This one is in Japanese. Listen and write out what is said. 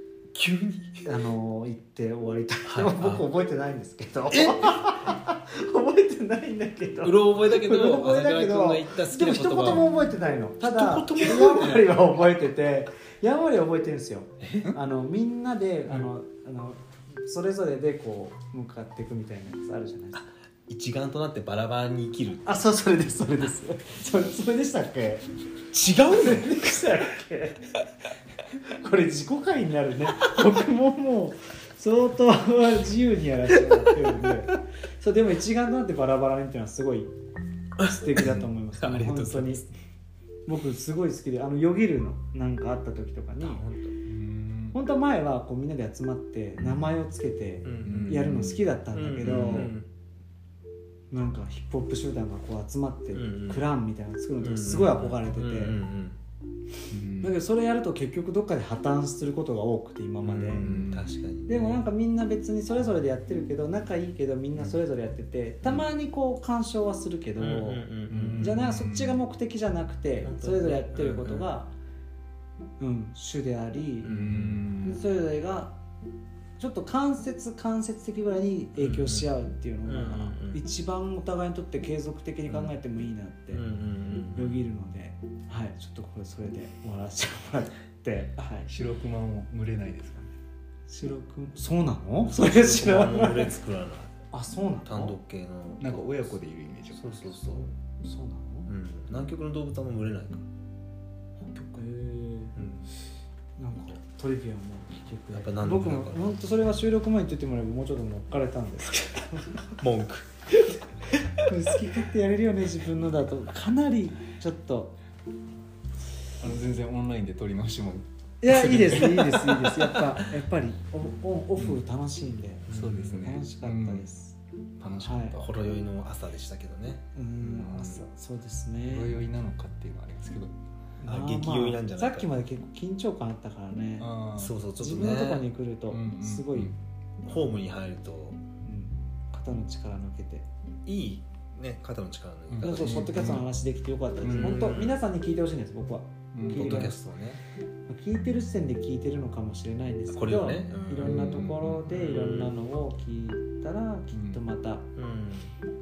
急にあの言って終わりたい、はでいも僕覚えてないんですけど 覚ええてないんだけどうろ覚えだけうろど覚えだ朝倉け君どが言った好きでもな一言葉言をも覚えてないのただやん一言も覚えわてりは覚えててやんわりは覚えてるんですよあのみんなであのあのそれぞれでこう向かっていくみたいなやつあるじゃないですか一丸となってバラバラに生きるあそうそれですそれです それそれでしたっけ違うねでしたっけこれ自己回になるね僕ももう相当は自由にやらせてもらってるんでそうでも一丸となってバラバラにっていうのはすごい素敵だと思います ありがとうございま本当に僕すごい好きであのよぎるのなんかあった時とかにうん本当は前はこうみんなで集まって名前をつけてうんやるの好きだったんだけど、うんなんかヒップホップ集団がこう集まってうんクランみたいなの作るのとかすごい憧れてて。うんうんうんだけどそれやると結局どっかで破綻することが多くて今まで、うん確かにでもなんかみんな別にそれぞれでやってるけど仲いいけどみんなそれぞれやっててたまにこう干渉はするけど、うんうんうんじゃあなそっちが目的じゃなくて本当それぞれやってることが、うん主でありう、うんんそれぞれがちょっと間接間接的ぐらいに影響し合うっていうのが、うんうん一番お互いにとって継続的に考えてもいいなって。うん うんうよんぎるので、はい、ちょっとこれそれで終わらせてもらって、はい、白熊も群れないですかね白くんそうなの？それ知らこのな群れい。作らないあ、そうなの？単独系のなんか親子でいるイメージそうそうそう、そうなの？うん、南極の動物はもう群れないから、へえうん、なんかトリビアも聞けてやっぱ何でも僕だもから本当それは収録前に言ってもらえばもうちょっと乗っかれたんですけ 文句ど好き勝手やれるよね自分のだとかなりちょっとあの全然オンラインで撮り直してもいやいいですいいですいいです やっぱやっぱりオオオフ楽しいんで、そうですね楽しかったです、楽しかった、はほろ酔いの朝でしたけどねうん、朝そうですねほろ酔いなのかっていうのはありますけど、あ激酔いなんじゃないかさっきまで結構緊張感あったからねあーそうそうちょっ自と分のとこにね来るとうんうんすごい、うんホームに入るとうん肩の力抜けていいね肩の力のうんそうそうポッドキャストの話できてよかったです、うん本当皆さんに聞いてほしいんです僕はうんポッドキャストをねまあ聞いてる視点で聞いてるのかもしれないんですけどこれをねうんいろんなところでいろんなのを聞いたらきっとまた、うん